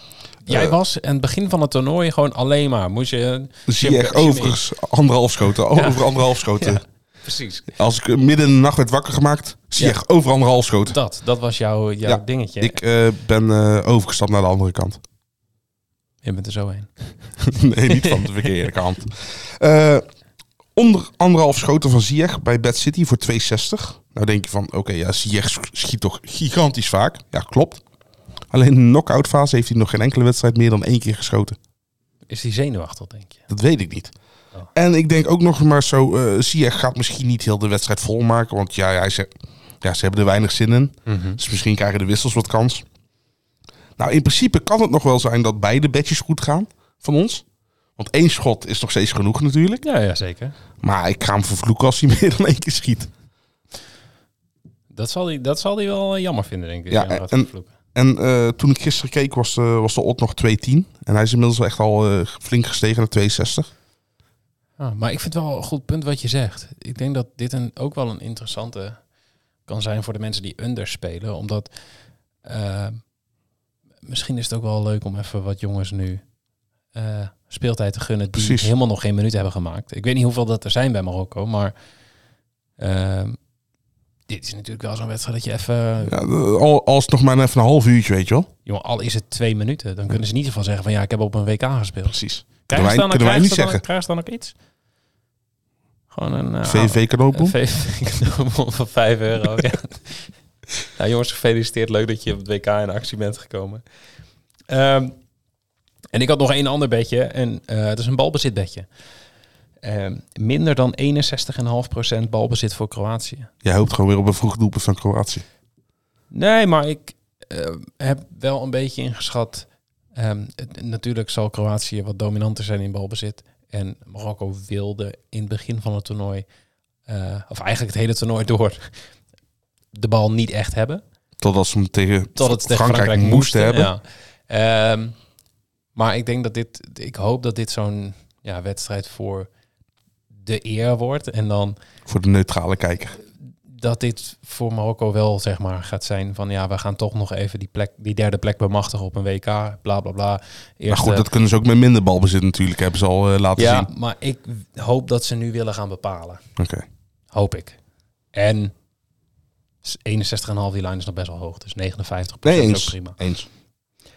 Jij Eh, was aan het begin van het toernooi gewoon alleen maar. Moest je. Ziyech overigens anderhalf schoten, over anderhalf schoten. Ja, precies. Als ik eh, midden in de nacht werd wakker gemaakt, Ziyech over anderhalf schoten. Dat, dat was jouw, jouw Ja, dingetje. Ik eh, ben eh, overgestapt naar de andere kant. Je bent er zo heen. nee, niet van de verkeerde kant. Eh, onder anderhalf schoten van Ziyech bij Bad City voor 2,60. Nou denk je van, oké, ja, Ziyech schiet toch gigantisch vaak. Ja, klopt. Alleen in de knock-out fase heeft hij nog geen enkele wedstrijd meer dan één keer geschoten. Is die zenuwachtig, denk je? Dat weet ik niet. Oh. En ik denk ook nog maar zo, eh Ziyech gaat misschien niet heel de wedstrijd volmaken. Want ja, hij ze, ja, ze hebben er weinig zin in. Dus misschien krijgen de wissels wat kans. Nou, in principe kan het nog wel zijn dat beide bedjes goed gaan van ons. Want één schot is nog steeds genoeg natuurlijk. Ja, ja, zeker. Maar ik ga hem vervloeken als hij meer dan één keer schiet. Dat zal hij dat zal die wel eh, jammer vinden, denk ik. Ja, Ja, en, en- En eh, toen ik gisteren keek was de, was de odd nog 2,10. En hij is inmiddels wel echt al eh, flink gestegen naar 62. Ah, maar ik vind het wel een goed punt wat je zegt. Ik denk dat dit een, ook wel een interessante kan zijn voor de mensen die under spelen. Omdat eh, misschien is het ook wel leuk om even wat jongens nu eh, speeltijd te gunnen die Precies. helemaal nog geen minuut hebben gemaakt. Ik weet niet hoeveel dat er zijn bij Marokko, maar eh, dit is natuurlijk wel zo'n wedstrijd dat je even... Ja, eh, al, als het nog maar even een half uurtje, weet je wel. Jongen, al is het twee minuten, dan kunnen ze niet ieder geval zeggen van ja, ik heb op een WK gespeeld. Precies. Krijgen Kunnen wij, ze dan- kunnen wij krijgen niet ze dan- zeggen. Krijgen ze dan ook iets? Gewoon een... eh, VV Een Knoopboom? VV-knoophol van 5 euro. ja. Nou jongens, gefeliciteerd. Leuk dat je op het WK in actie bent gekomen. Ehm, en ik had nog één ander bedje. En eh, het is een balbezitbedje. Ehm, minder dan 61,5% balbezit voor Kroatië. Jij hoopt gewoon weer op een vroeg doelpunt van Kroatië. Nee, maar ik eh, heb wel een beetje ingeschat. ehm, het- natuurlijk zal Kroatië wat dominanter zijn in balbezit. En Marokko wilde in het begin van het toernooi, eh, of eigenlijk het hele toernooi door, de bal niet echt hebben. Totdat ze hem tegen Tot het tegen Frankrijk, moesten hebben. ja. Ehm, Maar ik denk dat dit, ik hoop dat dit zo'n ja, wedstrijd voor de eer wordt. En dan Voor de neutrale kijker. dat dit voor Marokko wel zeg maar gaat zijn van ja, we gaan toch nog even die, plek, die derde plek bemachtigen op een WK, bla bla bla. Maar Eerste- Nou goed, dat kunnen ze ook met minder balbezit natuurlijk, hebben ze al eh, laten ja, zien. maar ik hoop dat ze nu willen gaan bepalen. Oké. Hoop ik. En s- 61,5 die lijn is nog best wel hoog, dus 59 Nee, is ook eens. prima. eens.